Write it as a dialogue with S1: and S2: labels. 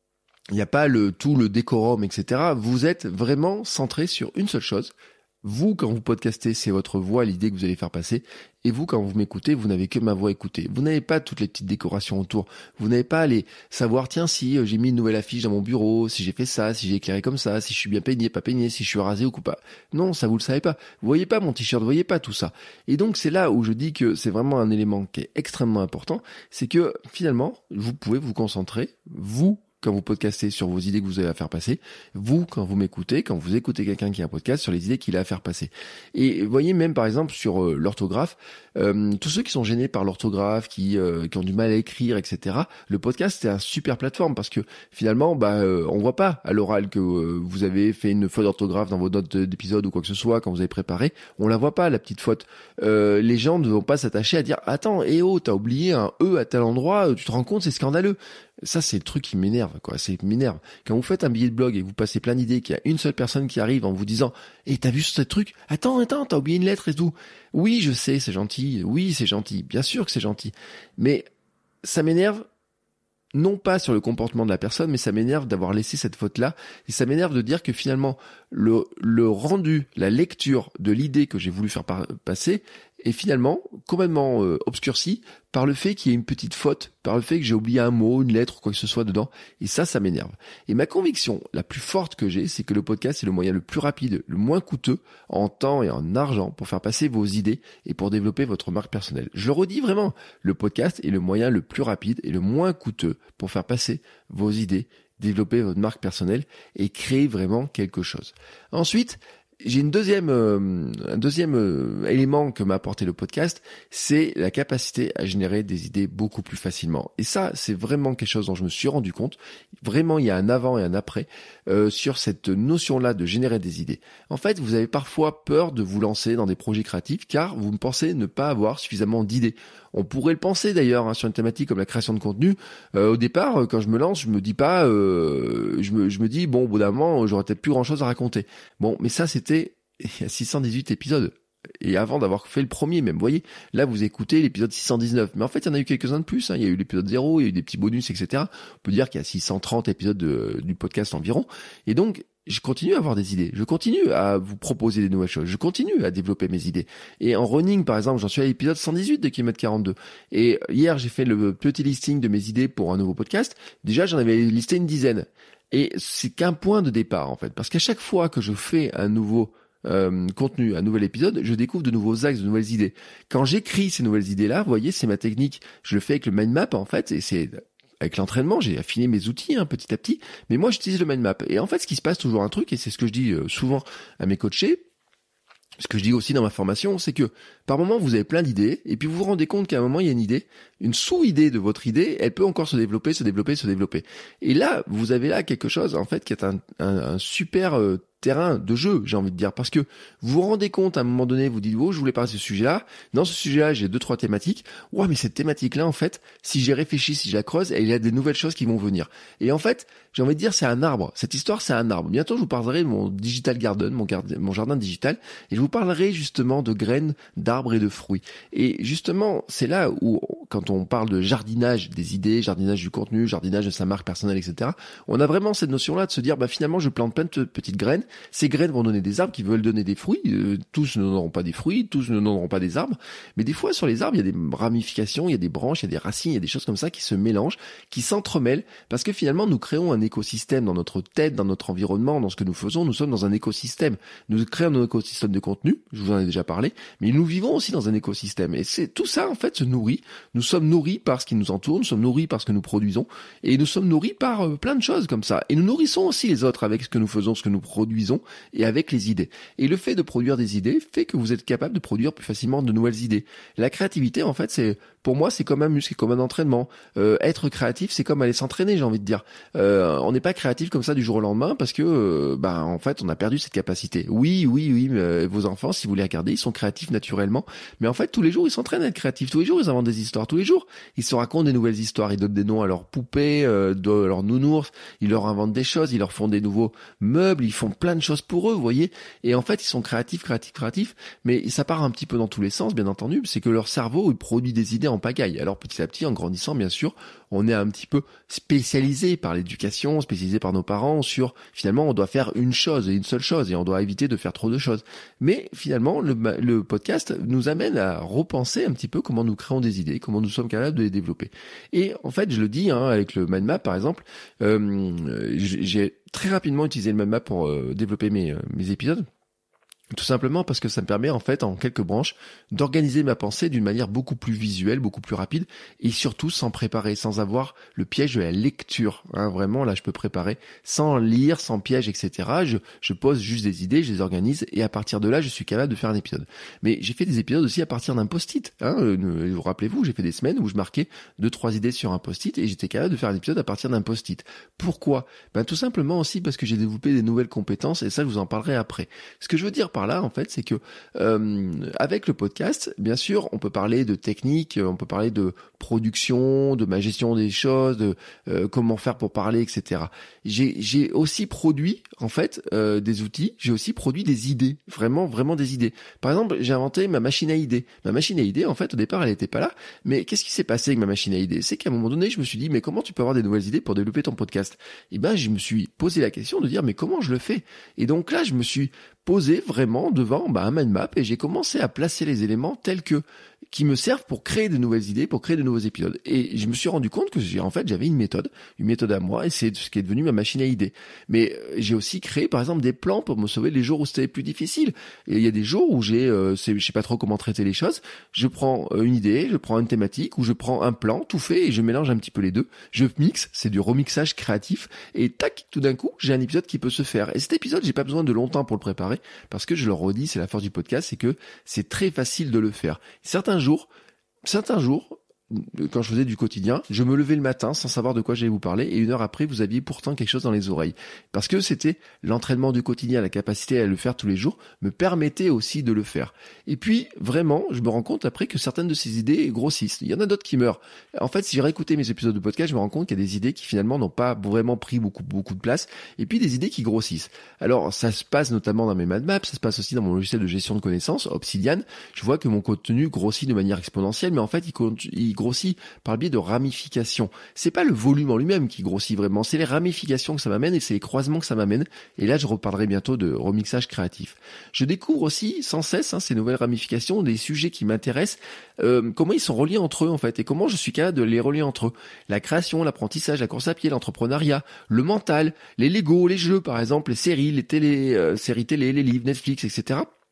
S1: il n'y a pas le tout le décorum, etc. Vous êtes vraiment centré sur une seule chose. Vous, quand vous podcastez, c'est votre voix, l'idée que vous allez faire passer. Et vous, quand vous m'écoutez, vous n'avez que ma voix écoutée. Vous n'avez pas toutes les petites décorations autour. Vous n'avez pas les savoir, tiens, si euh, j'ai mis une nouvelle affiche dans mon bureau, si j'ai fait ça, si j'ai éclairé comme ça, si je suis bien peigné, pas peigné, si je suis rasé ou pas. Non, ça vous le savez pas. Vous voyez pas mon t-shirt, vous voyez pas tout ça. Et donc, c'est là où je dis que c'est vraiment un élément qui est extrêmement important. C'est que, finalement, vous pouvez vous concentrer, vous, quand vous podcastez sur vos idées que vous avez à faire passer, vous quand vous m'écoutez, quand vous écoutez quelqu'un qui a un podcast sur les idées qu'il a à faire passer. Et voyez même par exemple sur euh, l'orthographe, euh, tous ceux qui sont gênés par l'orthographe, qui, euh, qui ont du mal à écrire, etc. Le podcast c'est un super plateforme parce que finalement, bah, on voit pas à l'oral que vous avez fait une faute d'orthographe dans vos notes d'épisode ou quoi que ce soit quand vous avez préparé, on la voit pas la petite faute. les gens ne vont pas s'attacher à dire attends, eh oh, t'as oublié un e à tel endroit, tu te rends compte, c'est scandaleux. Ça, c'est le truc qui m'énerve, quoi. C'est m'énerve. Quand vous faites un billet de blog et vous passez plein d'idées, qu'il y a une seule personne qui arrive en vous disant, et eh, t'as vu ce truc? Attends, attends, t'as oublié une lettre et tout. Oui, je sais, c'est gentil. Oui, c'est gentil. Bien sûr que c'est gentil. Mais ça m'énerve non pas sur le comportement de la personne, mais ça m'énerve d'avoir laissé cette faute-là, et ça m'énerve de dire que finalement, le, le rendu, la lecture de l'idée que j'ai voulu faire passer est finalement complètement euh, obscurci par le fait qu'il y ait une petite faute, par le fait que j'ai oublié un mot, une lettre ou quoi que ce soit dedans. Et ça, ça m'énerve. Et ma conviction la plus forte que j'ai, c'est que le podcast est le moyen le plus rapide, le moins coûteux en temps et en argent pour faire passer vos idées et pour développer votre marque personnelle. Je redis vraiment, le podcast est le moyen le plus rapide et le moins coûteux pour faire passer vos idées, développer votre marque personnelle et créer vraiment quelque chose. Ensuite, j'ai une deuxième, euh, un deuxième euh, élément que m'a apporté le podcast, c'est la capacité à générer des idées beaucoup plus facilement. Et ça, c'est vraiment quelque chose dont je me suis rendu compte. Vraiment, il y a un avant et un après euh, sur cette notion-là de générer des idées. En fait, vous avez parfois peur de vous lancer dans des projets créatifs car vous pensez ne pas avoir suffisamment d'idées. On pourrait le penser d'ailleurs hein, sur une thématique comme la création de contenu. au départ, quand je me lance, je me dis pas, je me, je me dis bon, au bout d'un moment, j'aurais peut-être plus grand-chose à raconter. Bon, mais ça, c'était il y a 618 épisodes. Et avant d'avoir fait le premier même, vous voyez, là vous écoutez l'épisode 619. Mais en fait, il y en a eu quelques-uns de plus. Hein. Il y a eu l'épisode 0, il y a eu des petits bonus, etc. On peut dire qu'il y a 630 épisodes du podcast environ. Et donc, je continue à avoir des idées. Je continue à vous proposer des nouvelles choses. Je continue à développer mes idées. Et en running, par exemple, j'en suis à l'épisode 118 de km 42. Et hier, j'ai fait le petit listing de mes idées pour un nouveau podcast. Déjà, j'en avais listé une dizaine. Et c'est qu'un point de départ en fait, parce qu'à chaque fois que je fais un nouveau euh, contenu, un nouvel épisode, je découvre de nouveaux axes, de nouvelles idées. Quand j'écris ces nouvelles idées-là, vous voyez, c'est ma technique. Je le fais avec le mind map en fait, et c'est avec l'entraînement, j'ai affiné mes outils hein, petit à petit. Mais moi, j'utilise le mind map. Et en fait, ce qui se passe toujours un truc, et c'est ce que je dis euh, souvent à mes coachés, ce que je dis aussi dans ma formation, c'est que par moment vous avez plein d'idées et puis vous vous rendez compte qu'à un moment il y a une idée, une sous-idée de votre idée, elle peut encore se développer, se développer, se développer. Et là, vous avez là quelque chose en fait qui est un, un, super euh, terrain de jeu, j'ai envie de dire, parce que vous vous rendez compte à un moment donné, vous dites oh je voulais parler de ce sujet-là, dans ce sujet-là j'ai deux trois thématiques, ouais mais cette thématique-là en fait, si j'y réfléchis, si je la creuse, il y a des nouvelles choses qui vont venir. Et en fait, j'ai envie de dire c'est un arbre. Cette histoire c'est un arbre. Bientôt je vous parlerai de mon digital garden, mon, jardin digital, et je vous parlerai justement de graines, d'arbres et de fruits. Et justement c'est là où quand on parle de jardinage des idées, jardinage du contenu, jardinage de sa marque personnelle, etc. On a vraiment cette notion-là de se dire bah finalement je plante plein de petites graines ces graines vont donner des arbres qui veulent donner des fruits. Euh, tous ne donneront pas des fruits, tous ne donneront pas des arbres. Mais des fois, sur les arbres, il y a des ramifications, il y a des branches, il y a des racines, il y a des choses comme ça qui se mélangent, qui s'entremêlent, parce que finalement, nous créons un écosystème dans notre tête, dans notre environnement, dans ce que nous faisons. Nous sommes dans un écosystème. Nous créons un écosystème de contenu. Je vous en ai déjà parlé. Mais nous vivons aussi dans un écosystème. Et c'est tout ça, en fait, se nourrit. Nous sommes nourris par ce qui nous entoure. Nous sommes nourris par ce que nous produisons. Et nous sommes nourris par euh, plein de choses comme ça. Et nous nourrissons aussi les autres avec ce que nous faisons, ce que nous produisons et avec les idées. Et le fait de produire des idées fait que vous êtes capable de produire plus facilement de nouvelles idées. La créativité, en fait, c'est pour moi, c'est comme un muscle, comme un entraînement. Euh, être créatif, c'est comme aller s'entraîner, j'ai envie de dire. Euh, on n'est pas créatif comme ça du jour au lendemain parce que, euh, ben, en fait, on a perdu cette capacité. Oui, oui, oui, mais, vos enfants, si vous les regardez, ils sont créatifs naturellement. Mais en fait, tous les jours, ils s'entraînent à être créatifs. Tous les jours, ils inventent des histoires. Tous les jours, ils se racontent des nouvelles histoires. Ils donnent des noms à leurs poupées, de leurs nounours. Ils leur inventent des choses. Ils leur font des nouveaux meubles. Ils font plein de choses pour eux, vous voyez. Et en fait, ils sont créatifs, créatifs, créatifs. Mais ça part un petit peu dans tous les sens, bien entendu. C'est que leur cerveau, il produit des idées en pagaille. Alors petit à petit, en grandissant, bien sûr, on est un petit peu spécialisé par l'éducation, spécialisé par nos parents sur finalement on doit faire une chose et une seule chose et on doit éviter de faire trop de choses. Mais finalement, le, podcast nous amène à repenser un petit peu comment nous créons des idées, comment nous sommes capables de les développer. Et en fait, je le dis hein, avec le mind map par exemple, euh, j'ai très rapidement utilisé le mind map pour euh, développer mes, euh, mes épisodes. Tout simplement parce que ça me permet en fait en quelques branches d'organiser ma pensée d'une manière beaucoup plus visuelle, beaucoup plus rapide et surtout sans préparer, sans avoir le piège de la lecture. Hein, vraiment là je peux préparer sans lire, sans piège, etc. Je, je pose juste des idées, je les organise et à partir de là je suis capable de faire un épisode. Mais j'ai fait des épisodes aussi à partir d'un post-it. Hein, euh, vous rappelez-vous, j'ai fait des semaines où je marquais deux trois idées sur un post-it et j'étais capable de faire un épisode à partir d'un post-it. Pourquoi? Ben tout simplement aussi parce que j'ai développé des nouvelles compétences et ça je vous en parlerai après. Ce que je veux dire là, en fait, c'est que euh, avec le podcast, bien sûr, on peut parler de technique, on peut parler de production, de ma gestion des choses, de euh, comment faire pour parler, etc. J'ai aussi produit en fait euh, des outils, j'ai aussi produit des idées, vraiment, vraiment des idées. Par exemple, j'ai inventé ma machine à idées. Ma machine à idées, en fait, au départ, elle n'était pas là. Mais qu'est-ce qui s'est passé avec ma machine à idées? C'est qu'à un moment donné, je me suis dit, mais comment tu peux avoir des nouvelles idées pour développer ton podcast? Et eh ben, je me suis posé la question de dire, mais comment je le fais? Et donc là, je me suis posé vraiment devant bah, un mind map et j'ai commencé à placer les éléments tels que qui me servent pour créer de nouvelles idées, pour créer de nouveaux épisodes. Et je me suis rendu compte que j'ai en fait j'avais une méthode, une méthode à moi, et c'est ce qui est devenu ma machine à idées. Mais euh, j'ai aussi créé par exemple des plans pour me sauver les jours où c'était plus difficile. Et il y a des jours où j'ai, euh, je sais pas trop comment traiter les choses. Je prends euh, une idée, je prends une thématique, ou je prends un plan tout fait et je mélange un petit peu les deux. Je mixe, c'est du remixage créatif, et tac, tout d'un coup j'ai un épisode qui peut se faire. Et cet épisode j'ai pas besoin de longtemps pour le préparer parce que je le redis, c'est la force du podcast, c'est que c'est très facile de le faire. Certains jours, certains jours, quand je faisais du quotidien, je me levais le matin sans savoir de quoi j'allais vous parler et une heure après vous aviez pourtant quelque chose dans les oreilles. Parce que c'était l'entraînement du quotidien, la capacité à le faire tous les jours me permettait aussi de le faire. Et puis vraiment, je me rends compte après que certaines de ces idées grossissent. Il y en a d'autres qui meurent. En fait, si j'ai réécouté mes épisodes de podcast, je me rends compte qu'il y a des idées qui finalement n'ont pas vraiment pris beaucoup beaucoup de place et puis des idées qui grossissent. Alors ça se passe notamment dans mes mind maps, ça se passe aussi dans mon logiciel de gestion de connaissances, Obsidian. Je vois que mon contenu grossit de manière exponentielle, mais en fait, il grossit par le biais de ramifications. C'est pas le volume en lui-même qui grossit vraiment, c'est les ramifications que ça m'amène et c'est les croisements que ça m'amène. Et là, je reparlerai bientôt de remixage créatif. Je découvre aussi sans cesse hein, ces nouvelles ramifications, des sujets qui m'intéressent, euh, comment ils sont reliés entre eux en fait et comment je suis capable de les relier entre eux? La création, l'apprentissage, la course à pied, l'entrepreneuriat, le mental, les Lego, les jeux par exemple, les séries, les télé, euh, séries télé, les livres, Netflix, etc.